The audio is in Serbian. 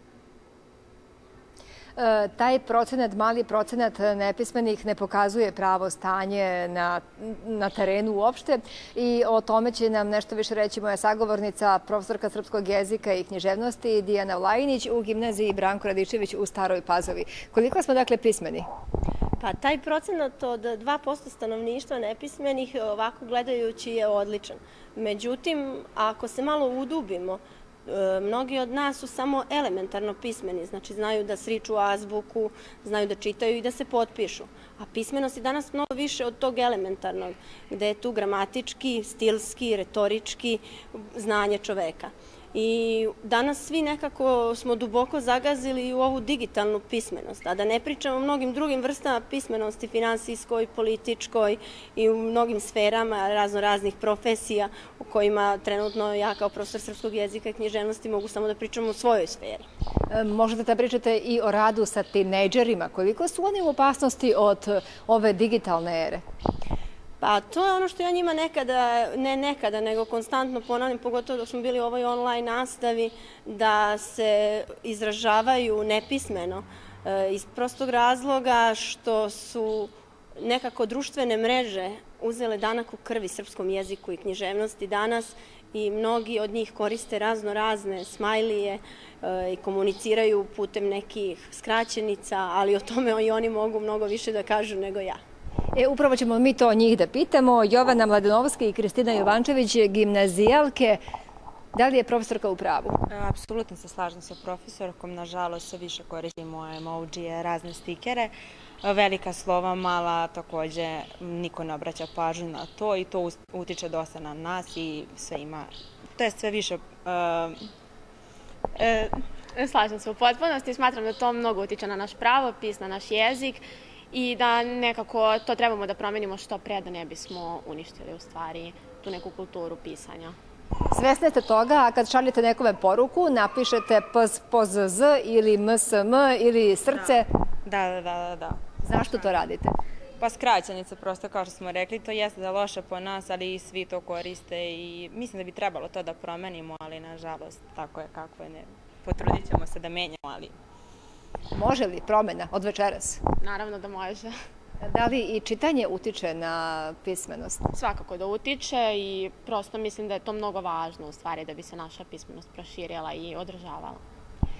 Taj procenat, mali procenat nepismenih ne pokazuje pravo stanje na, na terenu uopšte i o tome će nam nešto više reći moja sagovornica, profesorka srpskog jezika i književnosti Dijana Vlajinić u gimnaziji Branko Radičević u Staroj Pazovi. Koliko smo dakle pismeni? Pa taj procenat od 2% stanovništva nepismenih ovako gledajući je odličan. Međutim, ako se malo udubimo, E, mnogi od nas su samo elementarno pismeni, znači znaju da sriču azbuku, znaju da čitaju i da se potpišu. A pismenost je danas mnogo više od tog elementarnog, gde je tu gramatički, stilski, retorički znanje čoveka. I danas svi nekako smo duboko zagazili u ovu digitalnu pismenost, a da ne pričamo o mnogim drugim vrstama pismenosti, finansijskoj, političkoj i u mnogim sferama razno raznih profesija u kojima trenutno ja kao profesor srpskog jezika i književnosti mogu samo da pričam u svojoj sferi. E, možete da pričate i o radu sa tinejdžerima. Koliko su oni u opasnosti od ove digitalne ere? Pa to je ono što ja njima nekada, ne nekada, nego konstantno ponavljam, pogotovo dok smo bili u ovoj online nastavi, da se izražavaju nepismeno e, iz prostog razloga što su nekako društvene mreže uzele danak u krvi srpskom jeziku i književnosti danas i mnogi od njih koriste razno razne smajlije e, i komuniciraju putem nekih skraćenica, ali o tome i oni mogu mnogo više da kažu nego ja. E, upravo ćemo mi to njih da pitamo. Jovana Mladenovska i Kristina Jovančević, gimnazijalke. Da li je profesorka u pravu? E, apsolutno se slažem sa profesorkom. Nažalost, sve više koristimo emojije, razne stikere. E, velika slova, mala, takođe niko ne obraća pažnju na to i to utiče dosta na nas i sve ima, to je sve više... Uh, uh, Slažem se u potpunosti, smatram da to mnogo utiče na naš pravopis, na naš jezik i da nekako to trebamo da promenimo što pre da ne bismo uništili u stvari tu neku kulturu pisanja. Svesne ste toga, a kad šaljete nekome poruku, napišete PZ, PZZ ili MSM ili srce? Da, da, da, da. da. Zašto to radite? Pa skraćenica, prosto kao što smo rekli, to jeste da loše po nas, ali i svi to koriste i mislim da bi trebalo to da promenimo, ali nažalost tako je kako je. Ne. Potrudit ćemo se da menjamo, ali Može li promena od večeras? Naravno da može. Da li i čitanje utiče na pismenost? Svakako da utiče i prosto mislim da je to mnogo važno u stvari da bi se naša pismenost proširila i održavala.